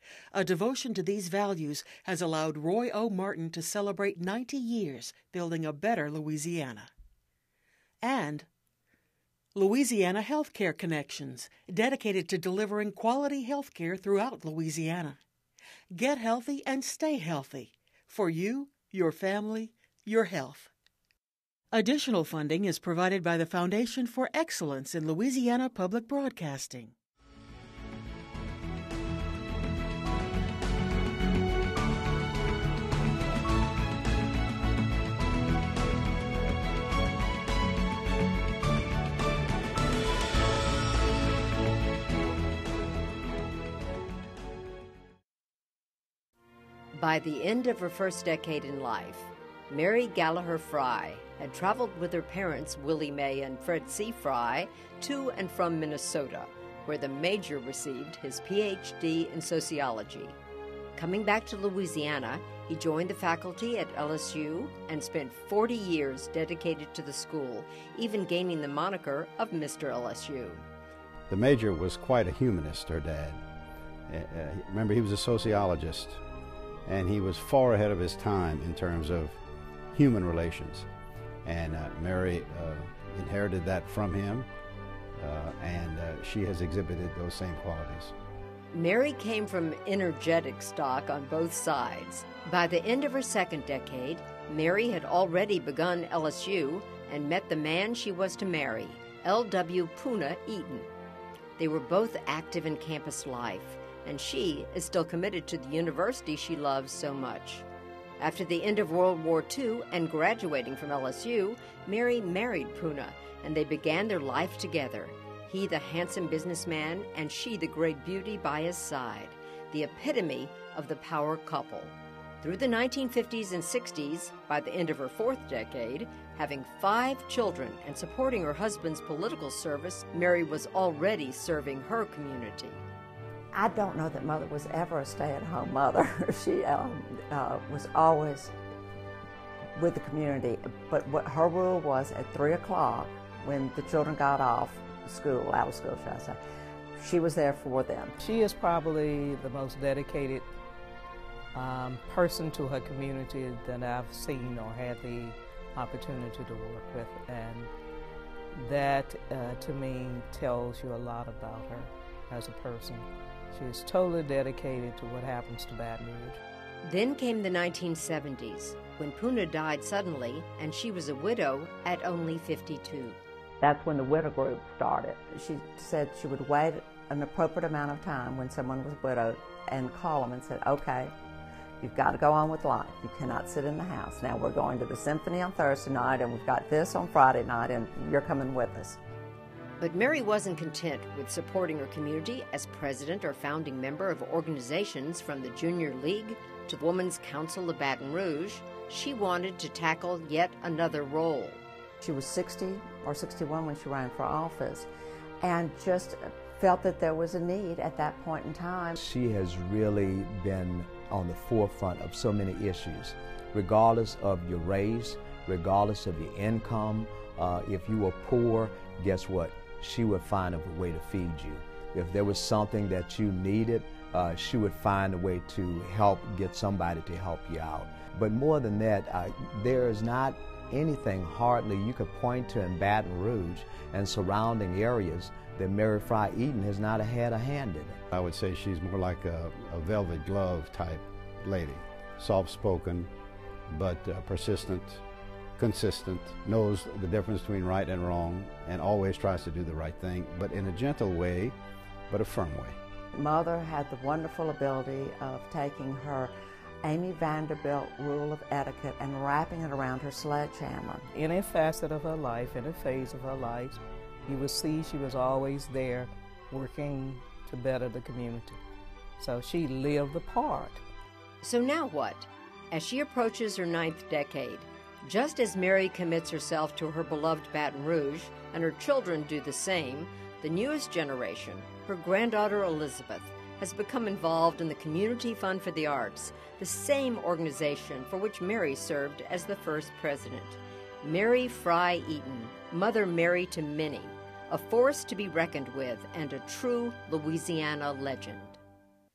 A devotion to these values has allowed Roy O. Martin to celebrate 90 years building a better Louisiana. And Louisiana Healthcare Connections, dedicated to delivering quality health care throughout Louisiana. Get healthy and stay healthy for you, your family, your health. Additional funding is provided by the Foundation for Excellence in Louisiana Public Broadcasting. By the end of her first decade in life, Mary Gallagher Frey had traveled with her parents, Willie Mae and Fred C. Frey, to and from Minnesota, where the major received his PhD in sociology. Coming back to Louisiana, he joined the faculty at LSU and spent 40 years dedicated to the school, even gaining the moniker of Mr. LSU. The major was quite a humanist, her dad. Uh, uh, remember, he was a sociologist, and he was far ahead of his time in terms of human relations. And uh, Mary uh, inherited that from him, uh, and uh, she has exhibited those same qualities. Mary came from energetic stock on both sides. By the end of her second decade, Mary had already begun LSU and met the man she was to marry, L.W. Puna Eaton. They were both active in campus life, and she is still committed to the university she loves so much. After the end of World War II and graduating from LSU, Mary married Puna, and they began their life together. He, the handsome businessman, and she, the great beauty by his side, the epitome of the power couple. Through the 1950s and 60s, by the end of her fourth decade, having five children and supporting her husband's political service, Mary was already serving her community. I don't know that mother was ever a stay-at-home mother. she um, uh, was always with the community. But what her rule was at three o'clock, when the children got off school, out of school, should I say, she was there for them. She is probably the most dedicated um, person to her community that I've seen or had the opportunity to work with, and that uh, to me tells you a lot about her as a person. She is totally dedicated to what happens to Baton Rouge. Then came the 1970s, when Puna died suddenly, and she was a widow at only 52. That's when the widow group started. She said she would wait an appropriate amount of time when someone was widowed and call them and said, okay, you've got to go on with life. You cannot sit in the house. Now we're going to the symphony on Thursday night and we've got this on Friday night and you're coming with us. But Mary wasn't content with supporting her community as president or founding member of organizations from the Junior League to the Women's Council of Baton Rouge. She wanted to tackle yet another role. She was 60 or 61 when she ran for office and just felt that there was a need at that point in time. She has really been on the forefront of so many issues, regardless of your race, regardless of your income. Uh, if you were poor, guess what? She would find a way to feed you. If there was something that you needed, uh, she would find a way to help get somebody to help you out. But more than that, uh, there is not anything hardly you could point to in Baton Rouge and surrounding areas that Mary Frey Eaton has not had a hand in it. I would say she's more like a, a velvet glove type lady, soft spoken, but uh, persistent, consistent, knows the difference between right and wrong, and always tries to do the right thing, but in a gentle way, but a firm way. Mother had the wonderful ability of taking her Amy Vanderbilt rule of etiquette and wrapping it around her sledgehammer. In a facet of her life, in a phase of her life, you will see she was always there working to better the community. So she lived the part. So now what? As she approaches her ninth decade, just as Mary commits herself to her beloved Baton Rouge and her children do the same, the newest generation, her granddaughter Elizabeth, has become involved in the Community Fund for the Arts, the same organization for which Mary served as the first president. Mary Frey Eaton, Mother Mary to many, a force to be reckoned with, and a true Louisiana legend.